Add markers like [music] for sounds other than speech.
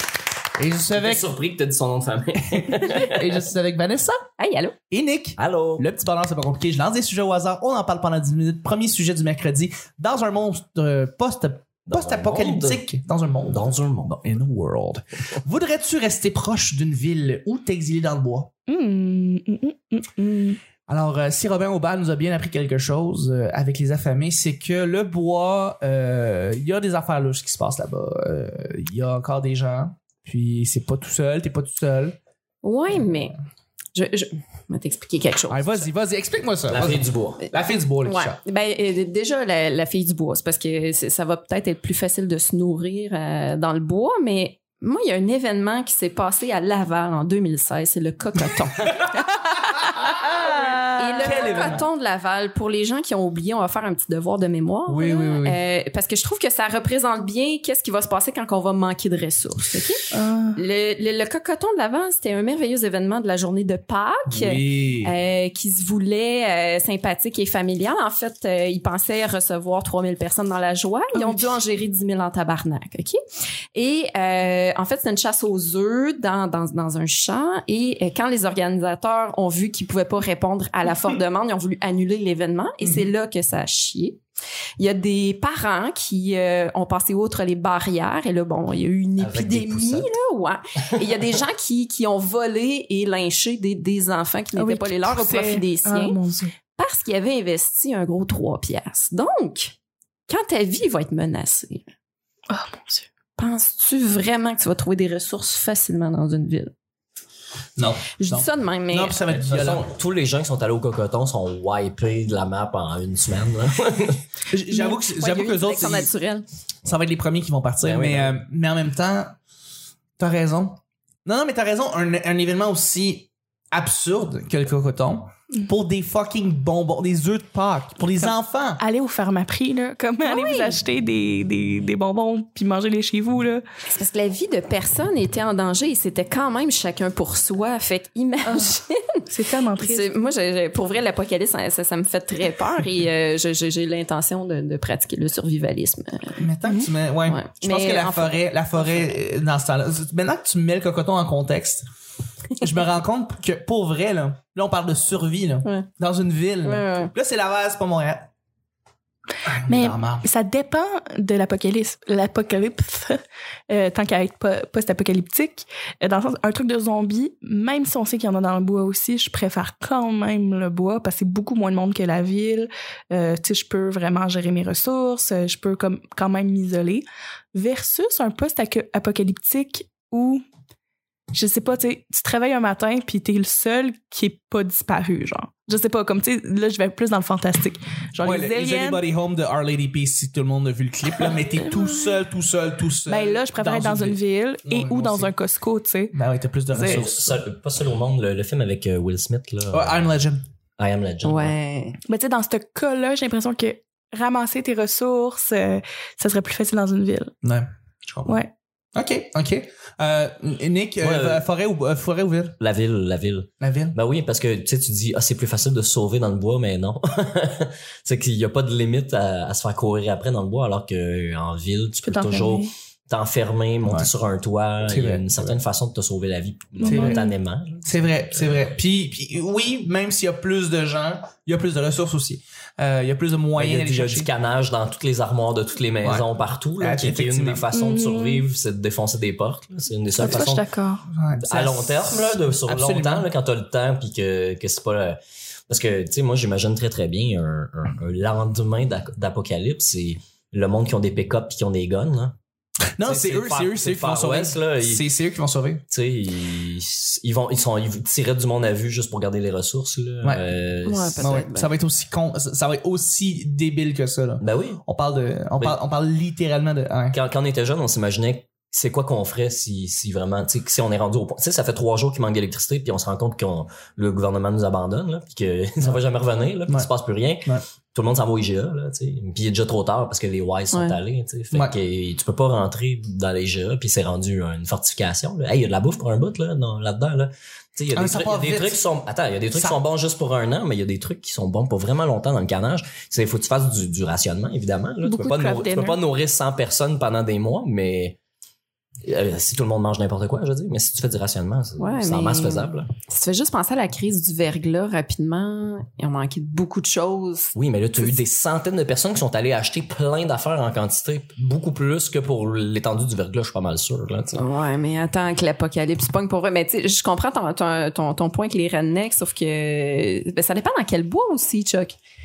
Et je suis J'étais avec, surpris que t'as dit son nom de famille. et je suis avec Vanessa [laughs] Hey, allô? et Nick. Allô? Le petit bonheur, c'est pas compliqué. Je lance des sujets au hasard. On en parle pendant 10 minutes. Premier sujet du mercredi. Dans un monde euh, post- Dans post-apocalyptique. Dans un monde. Dans un monde. In a [laughs] world. Voudrais-tu rester proche d'une ville ou t'exiler dans le bois? Hum, hum, hum, hum, hum. Alors, euh, si Robin Aubert nous a bien appris quelque chose euh, avec les affamés, c'est que le bois, euh, il y a des affaires louches qui se passent là-bas. Euh, Il y a encore des gens. Puis c'est pas tout seul, t'es pas tout seul. Ouais, mais je, je je vais t'expliquer quelque chose. Allez, vas-y, vas-y, explique-moi ça. La Vas-y. fille du bois. La fille du bois, là, qui Ouais. chante. Ben, euh, déjà, la, la fille du bois, c'est parce que c'est- ça va peut-être être plus facile de se nourrir euh, dans le bois, mais moi, il y a un événement qui s'est passé à Laval en 2016, c'est [laughs] le cocoton. Et le Quel cocoton de Laval, pour les gens qui ont oublié, on va faire un petit devoir de mémoire. Oui, là. oui, oui. Euh, parce que je trouve que ça représente bien qu'est-ce qui va se passer quand on va manquer de ressources. ok? Ah. Le, le- le cocoton de l'avant, c'était un merveilleux événement de la journée de Pâques. Oui. euh, qui se voulait euh, sympathique et familial. En fait, euh, ils pensaient recevoir 3000 personnes dans la joie. Ils Ah ont dû en gérer 10 000 en tabarnak, OK? Et euh, en fait, c'est une chasse aux œufs dans, dans, dans un champ. Et euh, quand les organisateurs ont vu qu'ils pouvaient pas répondre [laughs] à la forte demande, ils ont voulu annuler l'événement. Et Mhm. c'est là que ça a chié. Il y a des parents qui euh, ont passé outre les barrières. Et là, bon, il y a eu une Avec des épidémie, poussettes. là, ouais. Et il y a des gens qui, qui ont volé et lynché des, des enfants qui n'étaient Ah oui, pas les leurs au C'est- profit des siens Ah, mon Dieu. parce qu'ils avaient investi un gros 3 piastres. Donc, quand ta vie va être menacée, Ah, mon Dieu. penses-tu vraiment que tu vas trouver des ressources facilement dans une ville? Non. Je Non. dis ça de même, mais... Non, puis ça va De être toute façon, violent. tous les gens qui sont allés au cocoton sont wipés de la map en une semaine. [laughs] Là. J- J'avoue que Ouais, j'avoue il y que a eu les une autres, sélection ils- naturelle. ça va être les premiers qui vont partir. Ben oui, mais, euh, mais en même temps, t'as raison. Non, non, mais t'as raison. Un, un événement aussi absurde que le cocoton Mm. pour des fucking bonbons, des œufs de Pâques, pour les Comme- Ah, enfants. Allez au Pharmaprix, là. Comme allez vous acheter des, des, des bonbons puis mangez-les chez vous, là. C'est parce que la vie de personne était en danger et c'était quand même chacun pour soi. Fait Ah. que imagine... C'est tellement Puis triste. c'est- Moi, j'ai- j'ai- pour vrai, l'apocalypse, ça, ça- ça me fait très peur et euh, je- je- j'ai l'intention de, de pratiquer le survivalisme. Maintenant que tu mets, ouais, Ouais. je pense Mais que la en fa- forêt, la forêt euh, dans ce temps-là. Maintenant que tu mets le cocoton en contexte, [laughs] je me rends compte que pour vrai là, là on parle de survie là, Ouais. dans une ville. Ouais, ouais. Là c'est Laval, c'est pas Montréal. Ah, on est Mais- dans la merde. Ça dépend de l'apocalypse. L'apocalypse, [laughs] euh, tant qu'à être po- post-apocalyptique, euh, dans le sens, un truc de zombie, même si on sait qu'il y en a dans le bois aussi, je préfère quand même le bois parce que c'est beaucoup moins de monde que la ville. Euh, tu sais, je peux vraiment gérer mes ressources, euh, je peux comme, quand même m'isoler. Versus un post-apocalyptique où, je sais pas, tu sais, tu travailles un matin puis t'es le seul qui est pas disparu, genre. Je sais pas, comme tu sais, là, je vais plus dans le fantastique. Genre, Ouais, les le Is aliens, Anybody Home de Our Lady Peace, si tout le monde a vu le clip, là, mais t'es tout seul, tout seul, tout seul. Ben là, je préfère être dans une ville et Ouais, ou moi dans aussi. un Costco, tu sais. Ben oui, t'as plus de Seul- ressources. seul- pas seul au monde, le, le film avec euh, Will Smith, là, Ouais, I'm Legend. I Am Legend. Ouais. Mais tu sais, dans ce cas-là, j'ai l'impression que ramasser tes ressources, euh, ça serait plus facile dans une ville. Ouais. Je comprends. Ouais. Ok, ok. Euh, Nick, euh, Ouais, euh, forêt, ou, euh, forêt ou ville? La ville, la ville. La ville? Ben oui, parce que tu sais, tu dis, ah, c'est plus facile de se sauver dans le bois, mais non. [laughs] c'est qu'il n'y a pas de limite à, à se faire courir après dans le bois, alors que euh, en ville, tu peux toujours t'enfermer. t'enfermer, monter Ouais. sur un toit. C'est Il y vrai, a une c'est certaine façon de te sauver la vie C'est vrai. momentanément. là. C'est vrai, c'est vrai. Puis, puis oui, même s'il y a plus de gens, il y a plus de ressources aussi. Euh, il y a plus de Ben, Il y moyens a, d'aller du- il y a chercher. du canage dans toutes les armoires de toutes les maisons partout, là, Ah, qui est une effectivement. des façons de Mhm. survivre, c'est de défoncer des portes. là. C'est une des seules Ça, je façons suis d'accord. Ouais, à ça- long terme, là, de, sur Absolument. longtemps, là, quand t'as le temps, puis que, que c'est pas... euh, parce que, tu sais, moi, j'imagine très, très bien un, un- un lendemain d'ac- d'apocalypse, c'est le monde qui ont des pick-up puis qui ont des guns, là. Non, C'est- c'est c'est eux, le c'est Far- eux, c'est c'est eux le qui vont Far sauver. West, là, il- C'est c'est eux qui vont sauver. ben Tu sais, ils, ils vont, ils sont, ils tiraient du monde à vue juste pour garder les ressources, là. Ouais. Euh, Ouais, c'est- Peut-être, Ouais, ben. Ça va être aussi con, ça ça va être aussi débile que ça, là. ben oui. On parle de, on Mais- parle, on parle littéralement de. ouais. Quand, quand on était jeune, on s'imaginait c'est quoi qu'on ferait si, si vraiment, tu sais, si on est rendu au point. Tu sais, ça fait trois jours qu'il manque d'électricité, puis on se rend compte que le gouvernement nous abandonne, là, puis que [laughs] ça va jamais revenir, là, puis Ouais. qu'il se passe plus rien. Ouais. Tout le monde s'en va au IGA, là, tu sais. Puis il est déjà trop tard parce que les Wise sont Ouais. allés, tu sais. Fait Ouais. que tu peux pas rentrer dans les IGA, puis c'est rendu une fortification, là. Hey, il y a de la bouffe pour un bout, là, dans- là-dedans, là. Tu sais, il y a Ah, des, ça trucs, part il y a vite. des trucs qui sont, attends, il y a des trucs Ça- qui sont bons juste pour un an, mais il y a des trucs qui sont bons pour vraiment longtemps dans le canage. C'est, faut que tu fasses du, du rationnement, évidemment, là. Tu Beaucoup peux, de pas crab nourrir, tu peux dinner. pas nourrir 100 personnes pendant des mois, mais euh, si tout le monde mange n'importe quoi, je veux dire, mais si tu fais du rationnement, c'est Ouais, c'est en mais- masse faisable. là. Si tu fais juste penser à la crise du verglas rapidement, ils ont manqué de beaucoup de choses. Oui, mais là, tu as eu des centaines de personnes qui sont allées acheter plein d'affaires en quantité, beaucoup plus que pour l'étendue du verglas, je suis pas mal sûr. Là, tu sais. Ouais, mais attends que l'apocalypse pogne pour eux. Mais tu sais, je comprends ton, ton, ton, ton point que les rednecks, sauf que ben, ça dépend dans quel bois aussi, Chuck.